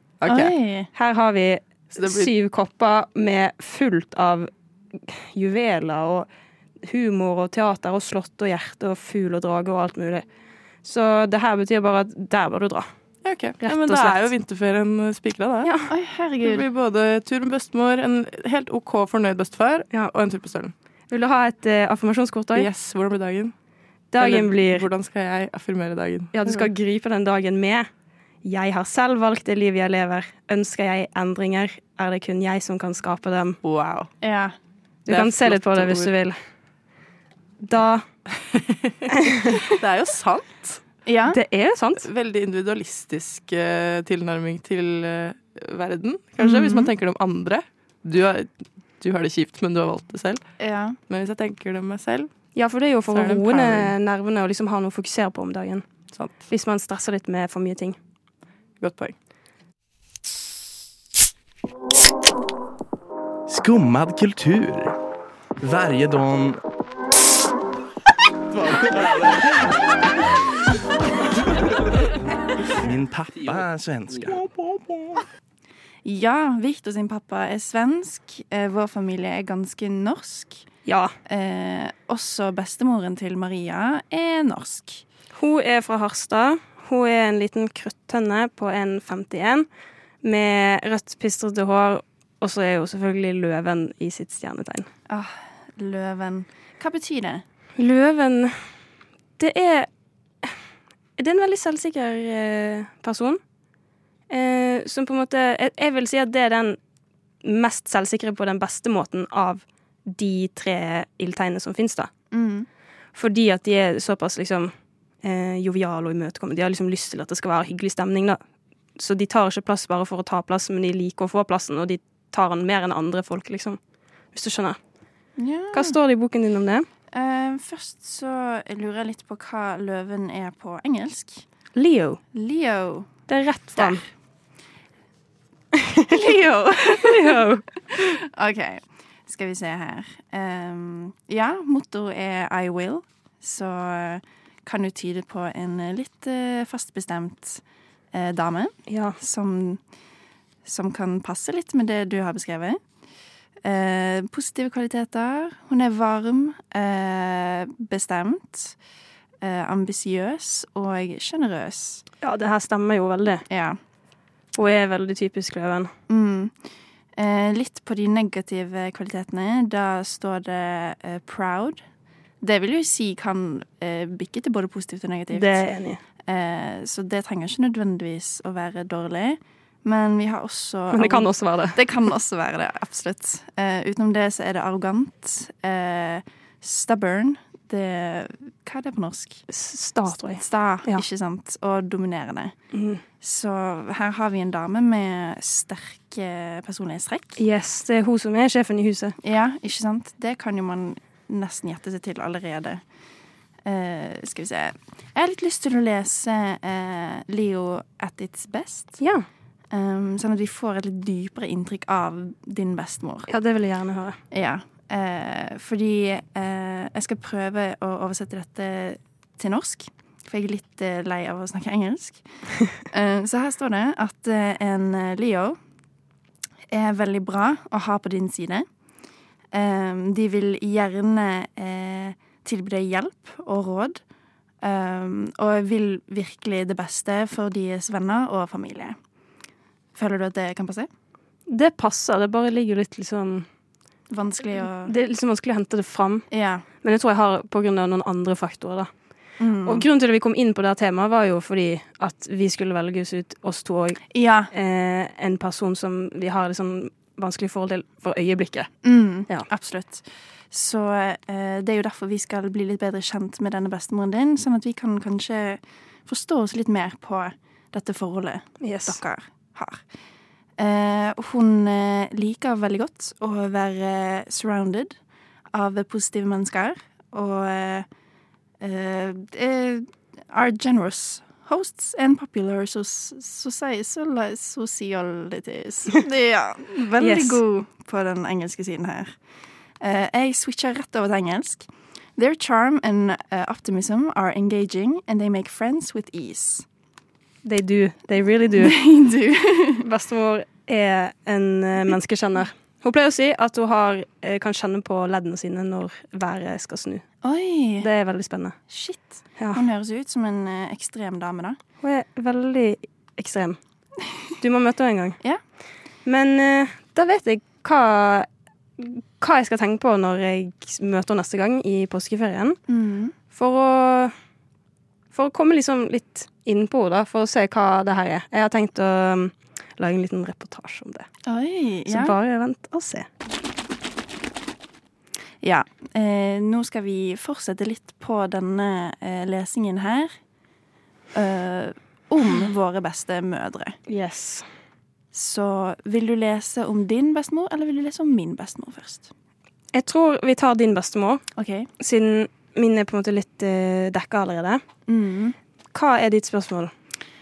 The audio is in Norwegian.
Ok. Oi. Her har vi Så det blir syv kopper med fullt av juveler og humor og teater og slott og hjerte og fugl og drage og alt mulig. Så det her betyr bare at der bør du dra. ja, ok. rett ja, men og da er jo slett. vinterferien spikra, da. Oi, Det herregud. blir både tur med bestemor, en helt OK fornøyd bestefar, og en tur på Stølen. Vil du ha et eh, affirmasjonskort? Dag? Yes, hvordan blir dagen? Dagen blir Eller, Hvordan skal jeg affirmere dagen? Ja, du skal gripe den dagen med. Jeg har selv valgt det livet jeg lever. Ønsker jeg endringer, er det kun jeg som kan skape dem. Wow. Ja. Du Det er kan se litt på flotte det hvis ord. du vil. Da Det er jo sant. ja. Det er sant. Veldig individualistisk eh, tilnærming til eh, verden, kanskje, hvis Mhm. man tenker det om andre. Du har, du har det kjipt, men du har valgt det selv. Ja. Men hvis jeg tenker det om meg selv Ja, for det er jo for Så å er det roe ned empowering. nervene og liksom ha noe å fokusere på om dagen. Sant. Hvis man stresser litt med for mye ting. Godt poeng. Skummad kultur. Varje dag... Min pappa är svenska. Ja, Victor sin pappa er svensk. Eh, vår familie er ganske norsk. Ja. Eh, også bestemoren til Maria er norsk. Hun er fra Harstad. Hun er en liten kruttønne på 1,51 med rødt, pistrete hår. Og så er hun selvfølgelig løven i sitt stjernetegn. Ah, løven. Hva betyr det? Løven Det er Det er en veldig selvsikker eh, person. Eh, som på en måte jeg, jeg vil si at det er den mest selvsikre på den beste måten av de tre ildtegnene som fins, da. Mm. Fordi at de er såpass liksom eh, joviale og imøtekommende. De har liksom lyst til at det skal være hyggelig stemning, da. Så de tar ikke plass bare for å ta plass, men de liker å få plassen, og de tar den mer enn andre folk, liksom. Hvis du skjønner. Ja. Hva står det i boken din om det? Eh, først så lurer jeg litt på hva løven er på engelsk. Leo. Leo. Det er rett fram. Leo. Leo. OK, skal vi se her. Ehm, ja, motto er I will, så eh, kan jo tyde på en litt eh, fastbestemt eh, dame Ja. som, som kan passe litt med det du har beskrevet. Eh, positive kvaliteter. Hun er varm, eh, bestemt, eh, ambisiøs og sjenerøs. ja, det her stemmer jo veldig. Ja. Hun er veldig typisk Løven. Mm. Eh, litt på de negative kvalitetene. Da står det eh, proud. Det vil jo si kan eh, bikke til både positivt og negativt. Det er jeg enig i. Eh, så det trenger ikke nødvendigvis å være dårlig. Men vi har også Men det kan også være det. Det kan også være det, absolutt. Eh, utenom det så er det arrogant. Eh, stubborn. Det Hva er det på norsk? Sta, tror jeg. Sta, Ja. ikke sant? Og dominerende. Mhm. Så her har vi en dame med sterke personlighetstrekk. Yes, det er hun som er sjefen i huset. Ja, ikke sant? Det kan jo man nesten gjette seg til allerede. Eh, skal vi se Jeg har litt lyst til å lese eh, Leo at its best. Ja. Um, sånn at vi får et litt dypere inntrykk av din bestemor. ja, det vil jeg gjerne høre. Ja. Eh, fordi eh, jeg skal prøve å oversette dette til norsk. For jeg er litt eh, lei av å snakke engelsk. Eh, så her står det at eh, en eh, Leo er veldig bra å ha på din side. Eh, de vil gjerne eh, tilby deg hjelp og råd. eh, og vil virkelig det beste for deres venner og familie. Føler du at det kan passe? Det passer. Det bare ligger litt liksom Vanskelig å Det er liksom vanskelig å hente det fram. Ja. Men jeg tror jeg har på grunn av noen andre faktorer, da. Mm. Og grunnen til at vi kom inn på det her temaet, var jo fordi at vi skulle velges ut, oss to og ja. eh, en person som vi har liksom vanskelig forhold til for øyeblikket. Mm, Ja. Absolutt. Så eh, det er jo derfor vi skal bli litt bedre kjent med denne bestemoren din, sånn at vi kan kanskje forstå oss litt mer på dette forholdet Yes. dere har. Eh, hun eh, liker veldig godt å være eh, surrounded av positive mennesker, og eh, eh, eh, are generous hosts and popular sos society- socialities. Ja, veldig Yes. god på den engelske siden her. Eh, jeg switcher rett over til engelsk. Their charm and eh, optimism are engaging, and they make friends with ease. They do. They really do. Du. Bestemor er en eh, menneskekjenner. Hun pleier å si at hun har, eh, kan kjenne på leddene sine når været skal snu. Oi! Det er veldig spennende. Shit. Ja. Hun høres jo ut som en eh, ekstrem dame, da. Hun er veldig ekstrem. Du må møte henne en gang. Ja. Men eh, da vet jeg hva, hva jeg skal tenke på når jeg møter henne neste gang i påskeferien. For å, for å komme liksom litt inn på henne, da, for å se hva det her er. Jeg har tenkt å um, lage en liten reportasje om det. Oi, Så ja. bare vent og se. ja. Eh, nå skal vi fortsette litt på denne eh, lesingen her eh, om våre beste mødre. Yes. Så vil du lese om din bestemor, eller vil du lese om min bestemor først? Jeg tror vi tar din bestemor, OK. siden min er på en måte litt eh, dekka allerede. Mm. Hva er ditt spørsmål?